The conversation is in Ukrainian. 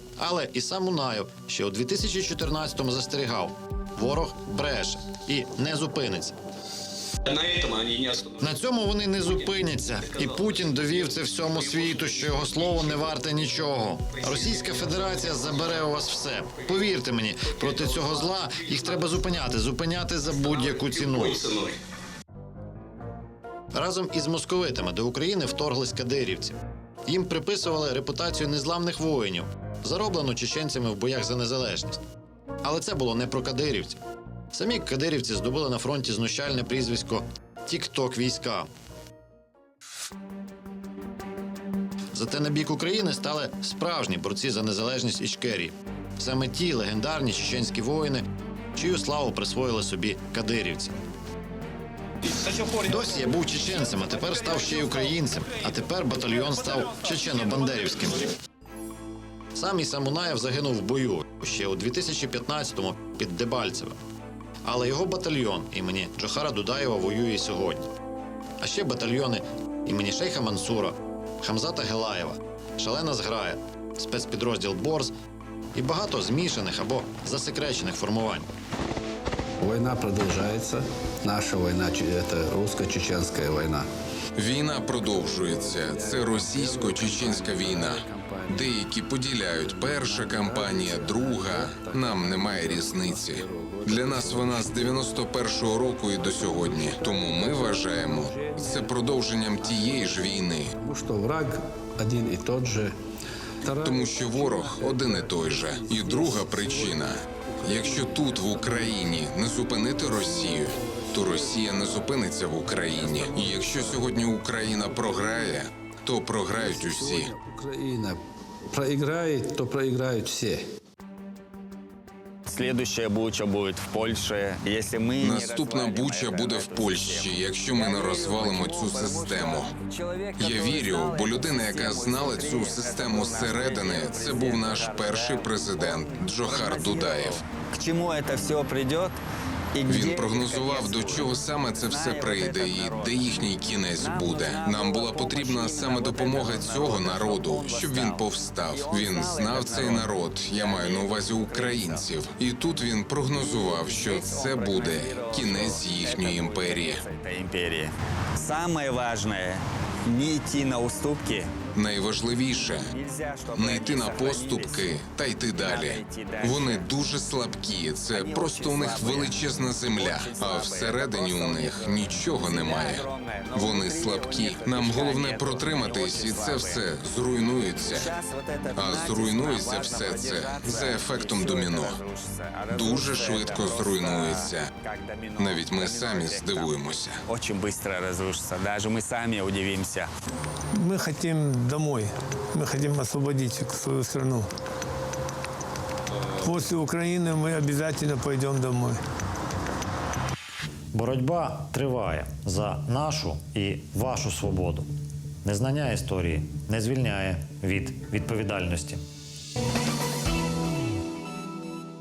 Але і сам Унаєв ще у 2014-му застерігав: ворог бреше і не зупиниться. На этом они не. На цьому вони не зупиняться, і Путін довів це всьому світу, що його слово не варте нічого. Російська Федерація забере у вас все. Повірте мені, проти цього зла їх треба зупиняти, зупиняти за будь-яку ціну. Разом із московитами до України вторглись кадирівці. Їм приписували репутацію незламних воїнів, зароблену чеченцями в боях за незалежність. Але це було не про кадирівців. Самі кадирівці здобули на фронті знущальне прізвисько Тік-Ток війська. Зате на бік України стали справжні борці за незалежність Ічкерії. Саме ті легендарні чеченські воїни, чию славу присвоїли собі кадирівці. Досі я був чеченцем, а тепер став ще й українцем. А тепер батальйон став чечено-бандерівським. Сам Іса Мунаєв загинув в бою ще у 2015-му під Дебальцевим. Але його батальйон імені Джохара Дудаєва воює сьогодні. А ще батальйони імені Шейха Мансура, Хамзата Гелаєва, Шалена Зграя, спецпідрозділ Борз і багато змішаних або засекречених формувань. Война продолжается. Наша война, че- это русско-чеченская война. Війна продовжується. Це російсько-чеченська війна. Деякі поділяють перша кампанія, друга. Нам немає різниці. Для нас вона з 91-го року і до сьогодні. Тому ми вважаємо це продовженням тієї ж війни, что враг один и тот же. Тому що ворог один і той же. І друга причина: якщо тут в Україні не зупинити Росію, то Росія не зупиниться в Україні. І якщо сьогодні Україна програє, то програють усі. Украина проиграет, то проиграют все. Слідуща буча буде в Польщі. Якщо ми наступна буча буде в Польщі, якщо ми не розвалимо цю систему. Я вірю, бо людина, яка знала цю систему зсередини, це був наш перший президент Джохар Дудаєв. К чому це все прийде? Він прогнозував, до чого саме це все прийде, і де їхній кінець буде. Нам була потрібна саме допомога цього народу, щоб він повстав. Він знав цей народ. Я маю на увазі українців. І тут він прогнозував, що це буде кінець їхньої імперії. Самое важное не йти на уступки найважливіше не йти на поступки та йти далі. Вони дуже слабкі. Це просто у них величезна земля, а всередині у них нічого немає. Вони слабкі. Нам головне протриматись, і це все зруйнується. А зруйнується все це за ефектом доміно. Дуже швидко зруйнується. Навіть ми самі здивуємося. Очі швидко розрушиться. Навіть ми самі удивимося. Ми хочемо домой. Мы хотим освободить свою страну. После України ми обязательно пойдем домой. Боротьба триває за нашу і вашу свободу. Незнання історії не звільняє від відповідальності.